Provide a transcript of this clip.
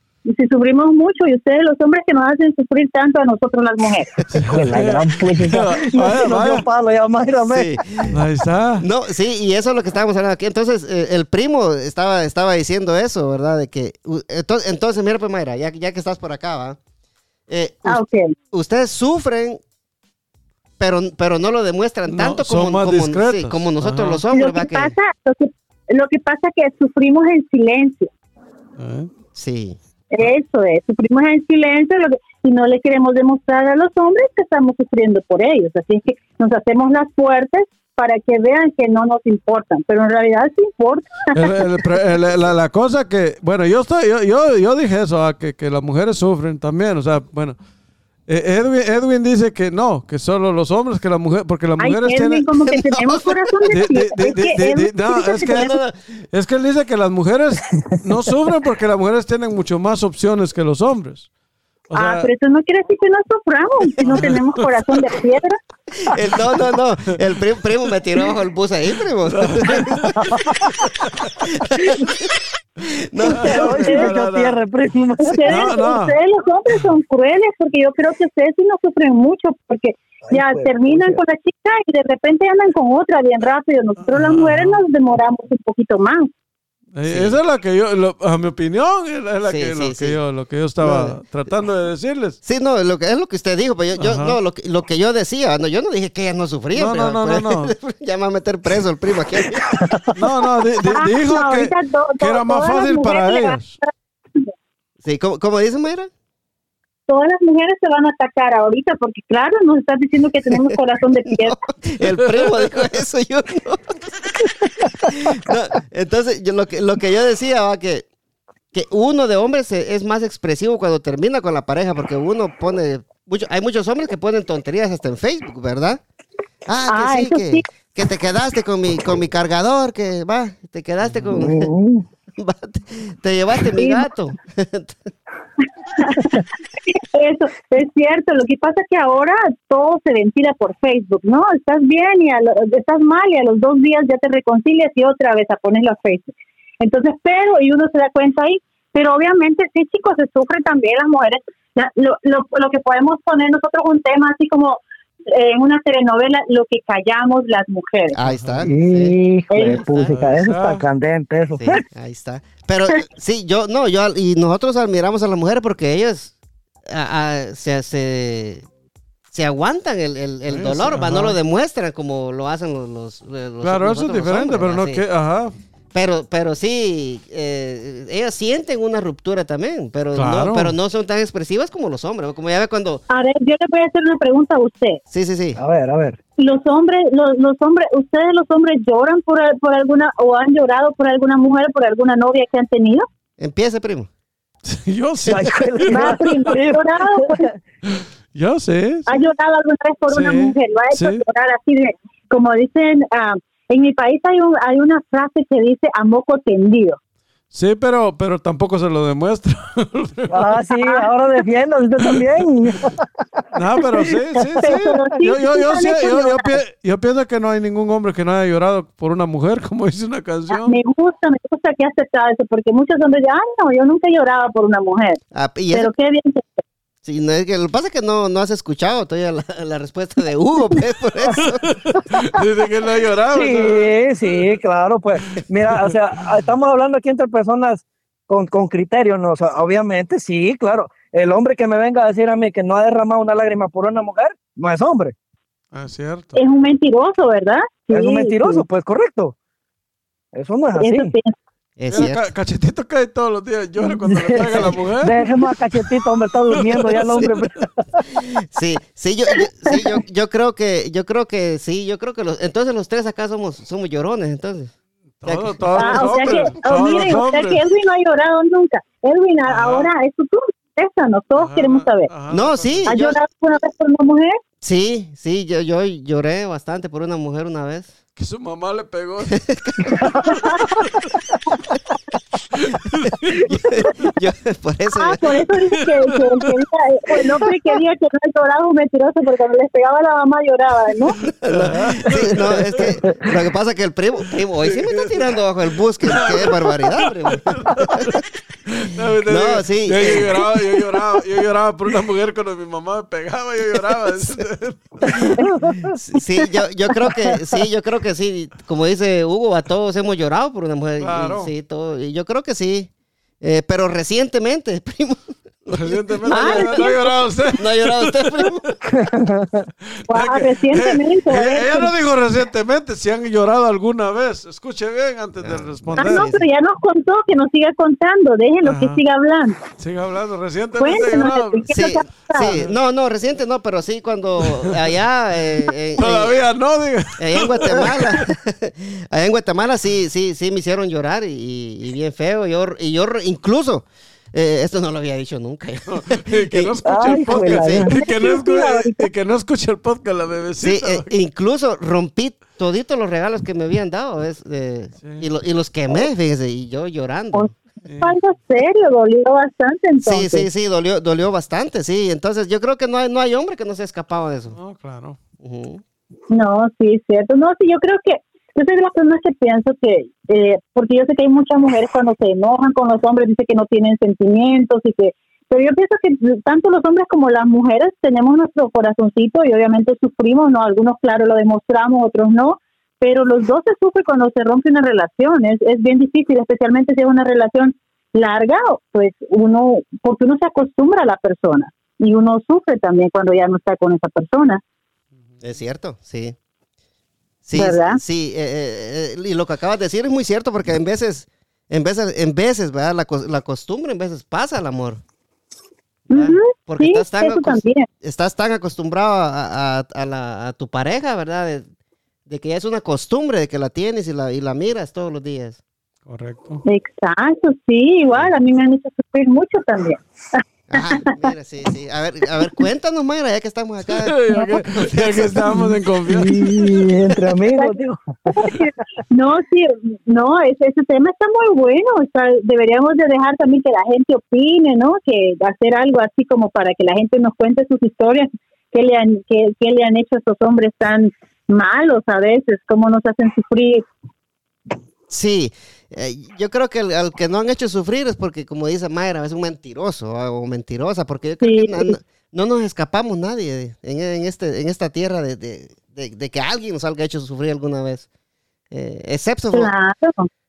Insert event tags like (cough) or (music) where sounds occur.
Y si sufrimos mucho, y ustedes los hombres que nos hacen sufrir tanto a nosotros las mujeres. Hijo de la gran (laughs) puta. Vaya, No, no vaya. dio palo ya, Mayra, me. Sí. Ahí está. No, sí, y eso es lo que estábamos hablando aquí. Entonces, eh, el primo estaba, estaba diciendo eso, ¿verdad? De que, u- ento- entonces, mira, pues, Mayra, ya, ya que estás por acá, ¿va? Eh, u- Ah, ok. ustedes sufren, pero, pero no lo demuestran No, tanto son como, más como- sí, discretos. como nosotros Ajá. los Lo hombres, que, ¿va? Que- pasa, lo, que, lo que pasa es que sufrimos en silencio. Eh, Sí. Eso es, sufrimos en silencio lo que- y no le queremos demostrar a los hombres que estamos sufriendo por ellos. Así es que nos hacemos las fuertes para que vean que no nos importan, pero en realidad sí importa. el- el pre- el- la, la cosa que, bueno, yo estoy, yo, yo, yo dije eso, ah, que, que las mujeres sufren también, o sea, bueno, eh, Edwin, Edwin dice que no, que solo los hombres, que las mujeres, porque las Ay, mujeres Edwin, tienen... como que (laughs) tenemos corazón De- de- de, piedra. de- Es que de- de- Edwin de- no, dice es que que- tenemos- Es que él dice que las mujeres no sufren porque las mujeres tienen mucho más opciones que los hombres. O Ah, sea, pero eso no quiere decir que no suframos, (laughs) que no tenemos corazón de piedra. El- no, no, no. El pri- primo me tiró bajo el bus ahí, (laughs) primo. No, Pero (laughs) hoy sí No, me no, echó no. tierra, primo. (laughs) Ustedes, No, no. ustedes los hombres son crueles porque yo creo que ustedes sí no sufren mucho porque ya pues, hijo de terminan con pucha. la chica y de repente andan con otra bien rápido. Nosotros Ah. las mujeres nos demoramos un poquito más. eh, esa es la que yo, lo- a mi opinión, es la es la Sí, que, sí, lo, que sí. Yo, lo que yo estaba No. tratando de decirles. Sí, no, lo que, es lo que usted dijo, pero yo, yo- Ajá. no, lo, que- lo que yo decía, no, yo no dije que ella no sufría. No, pero- no, no, no, pero- (laughs) ya me va a meter preso el primo aquí. No, no, di- di- Ah, dijo no, que, ahorita to- que to- era más todas las fácil para mujeres le van- ellos. Sí, ¿cómo, cómo dice Mayra? Todas las mujeres se van a atacar ahorita porque, claro, nos estás diciendo que tenemos corazón (laughs) de piedra. El primo dijo eso, yo no. No, entonces, yo, lo, que, lo que yo decía va que, que uno de hombres se- es más expresivo cuando termina con la pareja, porque uno pone. Mucho, hay muchos hombres que ponen tonterías hasta en Facebook, ¿verdad? Ah, Ah, que sí, eso que, sí. que te quedaste con mi, con mi cargador, que va, te quedaste con. Mm, (laughs) Va, te, te llevaste mi gato. Eso es cierto. Lo que pasa es que ahora todo se ventila por Facebook, ¿no? Estás bien y a lo- estás mal y a los dos días ya te reconcilias y otra vez a ponerlo a Facebook. Entonces, pero, y uno se da cuenta ahí, pero obviamente sí, chicos, se sufren también las mujeres. La- lo, lo, lo que podemos poner nosotros un tema así como eh, en una telenovela, lo que callamos las mujeres. Ahí está. Ah, sí, Hijo Ahí de está. puta, eso Ahí está. está candente, eso. sí, ahí está. Pero sí, yo, no, yo, al- y nosotros admiramos a las mujeres porque ellas ah, ah, se, se, se aguantan el, el- el Sí, dolor, sí, va, no ajá. lo demuestran como lo hacen los. los- los- Claro, eso es nosotros los diferente, hombres, pero no ¿verdad? que, Sí. ajá. (laughs) Pero, pero sí, eh, ellas sienten una ruptura también, pero, Claro. no, pero no son tan expresivas como los hombres. Como ya ve cuando. A ver, yo le voy a hacer una pregunta a usted. Sí, sí, sí. A ver, a ver. los hombres, los, los hombres, ustedes los hombres lloran por, por alguna o han llorado por alguna mujer, por alguna novia que (laughs) han tenido. Empiece, primo. Yo sí, Ay, hijo (laughs) de Va, la primo, ¿Ha llorado, por- (laughs) yo sí. ha llorado alguna vez por una Sí, mujer? ¿Lo ha hecho sí. llorar así de, como dicen, ah, en mi país hay, un, hay una frase que dice a moco tendido. Sí, pero, pero tampoco se lo demuestro. (laughs) Ah, sí, ahora defiendo, usted (laughs) también. No, pero (laughs) sí, sí, sí. Pero, pero sí, Yo, yo, sí yo, te han sí, hecho yo, yo llorar. pie- yo pienso que no hay ningún hombre que no haya llorado por una mujer, (laughs) como dice una Ah, canción. Me gusta, me gusta que ha aceptado eso, porque muchos hombres dicen, ah, no, yo nunca he llorado por una mujer. Ah, y eso- Pero qué bien que Sí, no, es que lo que pasa es que no, no has escuchado todavía la, la respuesta de Hugo, pues, por (laughs) eso. (laughs) Dice que no ha Ah, pues, llorado. Sí, sí, claro, pues. Mira, o sea, estamos hablando aquí entre personas con, con criterio, ¿no? O sea, obviamente, sí, claro. El hombre que me venga a decir a mí que no ha derramado una lágrima por una mujer, no es hombre. Ah, es cierto. Es un mentiroso, ¿verdad? es un Sí, mentiroso, sí. pues correcto. Eso no es así. Eso sí. Es Mira, cierto. ca- Cachetito cae todos los días. Llora cuando (laughs) le pega a la ¿Eh? mujer. Dejemos a cachetito, hombre, está durmiendo (laughs) ya el hombre. Sí, sí, yo, yo- sí, yo, yo creo que, yo creo que sí, yo creo que los, entonces los tres acá somos, somos llorones, entonces. Todo, todos Ah, los o sea que, hombres. oh, todos miren, los o sea que hombres. Edwin no ha llorado nunca. Edwin, a- Ajá. ahora es tu turno. Contéstanos, todos Ajá, queremos saber. ajá. No, sí, ¿Ha yo, llorado alguna vez por una mujer? sí, sí, yo, yo lloré bastante por una mujer una vez. (laughs) Que su mamá le pegó. (laughs) Yo, por eso, Ah, por eso dice que, que el, que diga- eh, el hombre que diga que no ha llorado es un mentiroso, porque cuando les pegaba la mamá lloraba, (laughs) ¿no? no, sí, no, es que lo que pasa es que el primo, primo, hoy sí me está tirando bajo el bus, que, que es barbaridad, primo. No, te No, digo, sí. Yo, yo lloraba, yo lloraba, yo lloraba por una mujer cuando mi mamá me pegaba, yo (laughs) lloraba. (laughs) Sí, yo, yo creo que sí, yo creo que sí. Como dice Hugo, a todos hemos llorado por una mujer. y Claro. Sí, todo, y yo creo que sí. Eh, pero recientemente, (laughs) primo. Recientemente no, no lloraba usted. ¿No ha llorado usted, primo? Ah, Que- recientemente. ¿eh? Ella, ella no dijo recientemente, si han llorado alguna vez. Escuche bien antes de Ah, responder. no, pero ya nos contó que nos siga contando, déjenlo que Ajá. siga hablando. Siga hablando, recientemente Cuéntenos, lloraba. ¿qué Sí, nos ha pasado? sí. No, no, reciente no, pero sí cuando allá, eh, eh, eh, Todavía no, diga. (laughs) allá en Guatemala, allá en Guatemala sí, sí, sí me hicieron llorar y, y bien feo. Yo, y yo re- incluso, eh, esto no lo había dicho nunca. (laughs) Eh, Y que no escuche Ay, el hijo de la podcast. gran- Y que no escuche, y que no escuche el podcast, la Sí, bebecita. eh, incluso rompí toditos los regalos que me habían dado es, eh, Sí. y, lo- y los Oh. quemé, fíjese, y yo llorando. Algo serio, dolió bastante Sí, entonces. sí, sí, dolió, dolió bastante, sí. Entonces yo creo que no hay, no hay hombre que no se ha escapado de eso. No, claro. Ujú. No, sí, es cierto. No, sí, yo creo que, yo soy de las personas que pienso que, eh, porque yo sé que hay muchas mujeres cuando se enojan con los hombres, dicen que no tienen sentimientos y que, pero yo pienso que tanto los hombres como las mujeres tenemos nuestro corazoncito y obviamente sufrimos, ¿no? Algunos, claro, lo demostramos, otros no, pero los dos se sufre cuando se rompe una relación, es, es bien difícil, especialmente si es una relación larga, pues uno, porque uno se acostumbra a la persona y uno sufre también cuando ya no está con esa persona. Es cierto, sí. Sí, ¿Verdad? sí, eh, eh, eh, y lo que acabas de decir es muy cierto porque en veces, en veces, en veces, ¿verdad? La, cos- la costumbre en veces pasa el amor. ¿verdad? Ujú, Porque sí, estás, tan eso acos- también. estás tan acostumbrado a, a- a la- a tu pareja, ¿verdad? De, de que ya es una costumbre de que la tienes y la, y la miras todos los días. Correcto. Exacto, sí, igual, a mí me han hecho sufrir mucho también. Ajá, mira, sí, sí. A ver, a ver, cuéntanos, Mayra, ya que estamos acá. (laughs) Ya que, ya que estábamos en confianza. Y pues. entre amigos, digo. No, sí, no, ese, ese tema está muy bueno, o sea, deberíamos de dejar también que la gente opine, ¿no? Que hacer algo así como para que la gente nos cuente sus historias, qué le han, qué, qué le han hecho a estos hombres tan malos a veces, cómo nos hacen sufrir. Sí, eh, yo creo que el- al que no han hecho sufrir es porque, como dice Mayra, es un mentiroso ah, o mentirosa, porque yo creo Sí. que na- no, no nos escapamos nadie de- en, en este, en esta tierra de, de- de- de que alguien nos haya hecho sufrir alguna vez. Eh, excepto Claro,